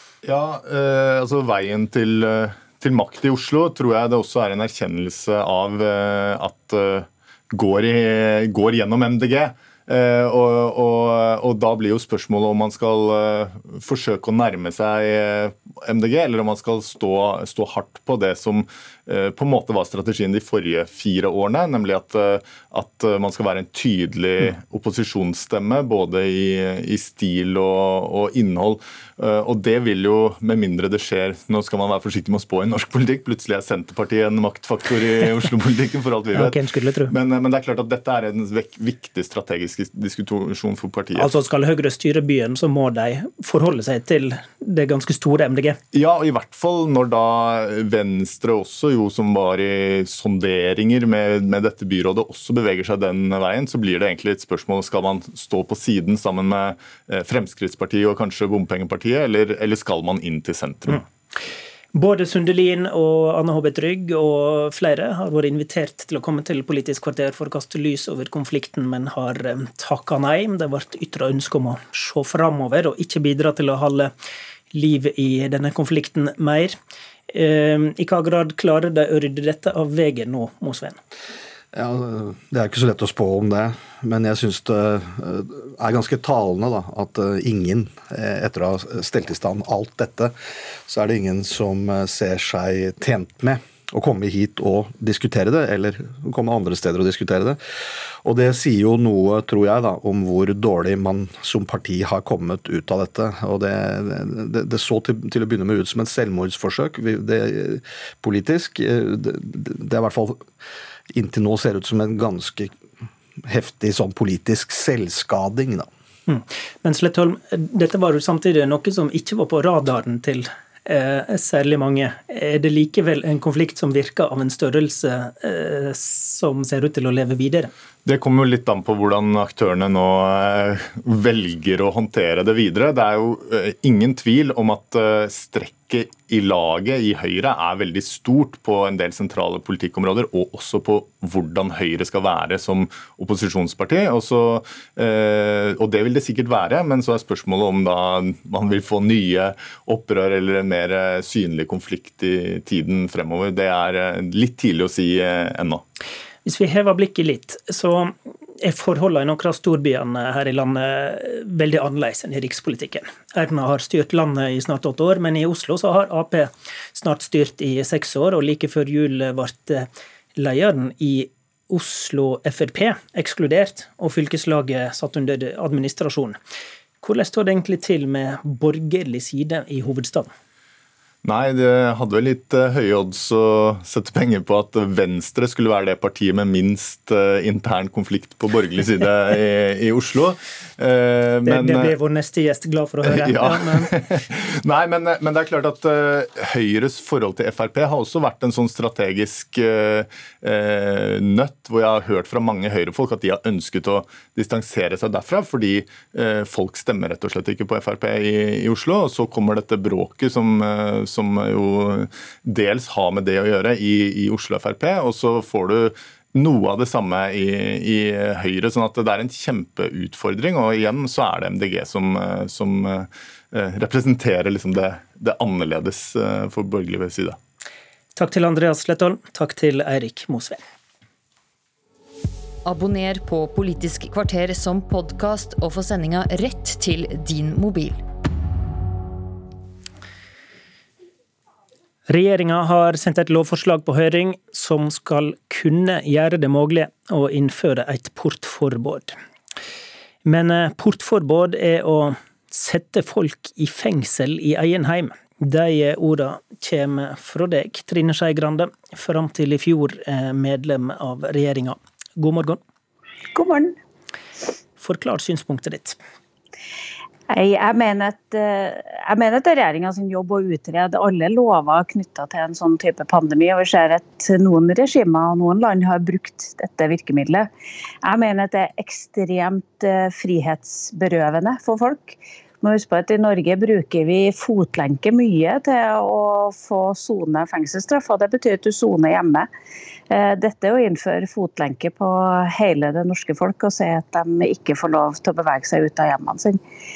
Ja, eh, altså veien til, eh, til, makt i Oslo tror jeg det også er en erkjennelse av eh, at eh, går, i, går gjennom MDG. Uh, og, og, og, da blir jo spørsmålet om man skal uh, forsøke å nærme seg uh, MDG, eller om man skal stå, stå hardt på det som på en måte var strategien de forrige fire årene, nemlig at, at man skal være en tydelig opposisjonsstemme både i, i stil og, og, innhold. Og det vil jo, med mindre det skjer Nå skal man være forsiktig med å spå i norsk politikk, plutselig er Senterpartiet en maktfaktor i Oslo-politikken, for alt vi vet. Men, men, det er klart at dette er en viktig strategisk diskusjon for partiet. Altså Skal Høyre styre byen, så må de forholde seg til det ganske store MDG? Ja, i hvert fall når da Venstre også, jo som var i sonderinger med, med dette byrådet, også beveger seg den veien, så blir det egentlig et spørsmål skal man stå på siden sammen med eh, Fremskrittspartiet og kanskje Bompengepartiet, eller, eller skal man inn til sentrum? Mm. Både Sundelin og Anne H. Trygg og flere har vært invitert til å komme til Politisk kvarter for å kaste lys over konflikten, men har eh, takka nei. Det ble ytra ønske om å se framover og ikke bidra til å holde liv i denne konflikten mer. Eh, I hva grad klarer de å rydde dette av veien nå, Mosveen? Ja, Det er ikke så lett å spå om det, men jeg syns det eh, er ganske talende da, at eh, ingen, eh, etter å ha stelt i stand alt dette, så er det ingen som ser seg tjent med å komme hit og diskutere det, eller komme andre steder og diskutere det. Og det sier jo noe, tror jeg, da, om hvor dårlig man som parti har kommet ut av dette. Og det, det, det så til, til, å begynne med ut som et selvmordsforsøk det, politisk. Det, er i hvert fall inntil nå ser ut som en ganske heftig sånn politisk selvskading. da. Mm. Men Slettholm, dette var jo samtidig noe som ikke var på radaren til eh, særlig mange. Er det likevel en konflikt som virker av en størrelse eh, som ser ut til å leve videre? Det kommer jo litt an på hvordan aktørene nå eh, velger å håndtere det videre. Det er jo eh, ingen tvil om at eh, strekket i laget i Høyre er veldig stort på en del sentrale politikkområder, og også på hvordan Høyre skal være som opposisjonsparti. Også, og det vil det sikkert være, men så er spørsmålet om da man vil få nye opprør eller en mer synlig konflikt i tiden fremover. Det er litt tidlig å si ennå. Hvis vi hever blikket litt, så er forholdene i noen av storbyene her i landet veldig annerledes enn i rikspolitikken. Erna har styrt landet i snart åtte år, men i Oslo så har Ap snart styrt i seks år, og like før jul ble lederen i Oslo Frp ekskludert, og fylkeslaget satt under administrasjon. Hvordan står det egentlig til med borgerlig side i hovedstaden? Nei, det hadde vel litt uh, høye odds å sette penger på at Venstre skulle være det partiet med minst uh, intern konflikt på borgerlig side i, i Oslo. Eh, det, men, det blir vår neste gjest glad for å høre. Ja. ja men. Nei, men, men, det er klart at Høyres forhold til Frp har også vært en sånn strategisk nøtt, hvor jeg har hørt fra mange Høyre-folk at de har ønsket å distansere seg derfra, fordi folk stemmer rett og slett ikke på Frp i, i Oslo. Og så kommer dette bråket som som jo dels har med det å gjøre i, i Oslo Frp. Og så får du noe av det samme i, i, Høyre. sånn at det er en kjempeutfordring. Og igjen så er det MDG som, som eh, representerer liksom det, det, annerledes eh, for borgerlig side. Takk til Andreas Slettholm. Takk til Eirik Mosveen. Abonner på Politisk kvarter som podkast og få sendinga rett til din mobil. Regjeringa har sendt et lovforslag på høring som skal kunne gjøre det mulig å innføre et portforbud. Men eh, portforbud er å sette folk i fengsel i egen heim. De orda kommer fra deg, Trine Skei Grande, fram til i fjor eh, medlem av regjeringa. God morgen. God morgen. Forklar synspunktet ditt. Jeg mener at, eh, jeg mener at det jobb å utrede alle lover knytta til en sånn type pandemi. og Vi ser at noen regimer og noen land har brukt dette virkemidlet. Jeg mener at det er ekstremt eh, frihetsberøvende for folk. Må huske på at I Norge bruker vi fotlenke mye til å få sone fengselsstraff. og Det betyr at du soner hjemme. Eh, dette å innføre fotlenke på hele det norske folk og si at de ikke får lov til å bevege seg ut av hjemmene sine.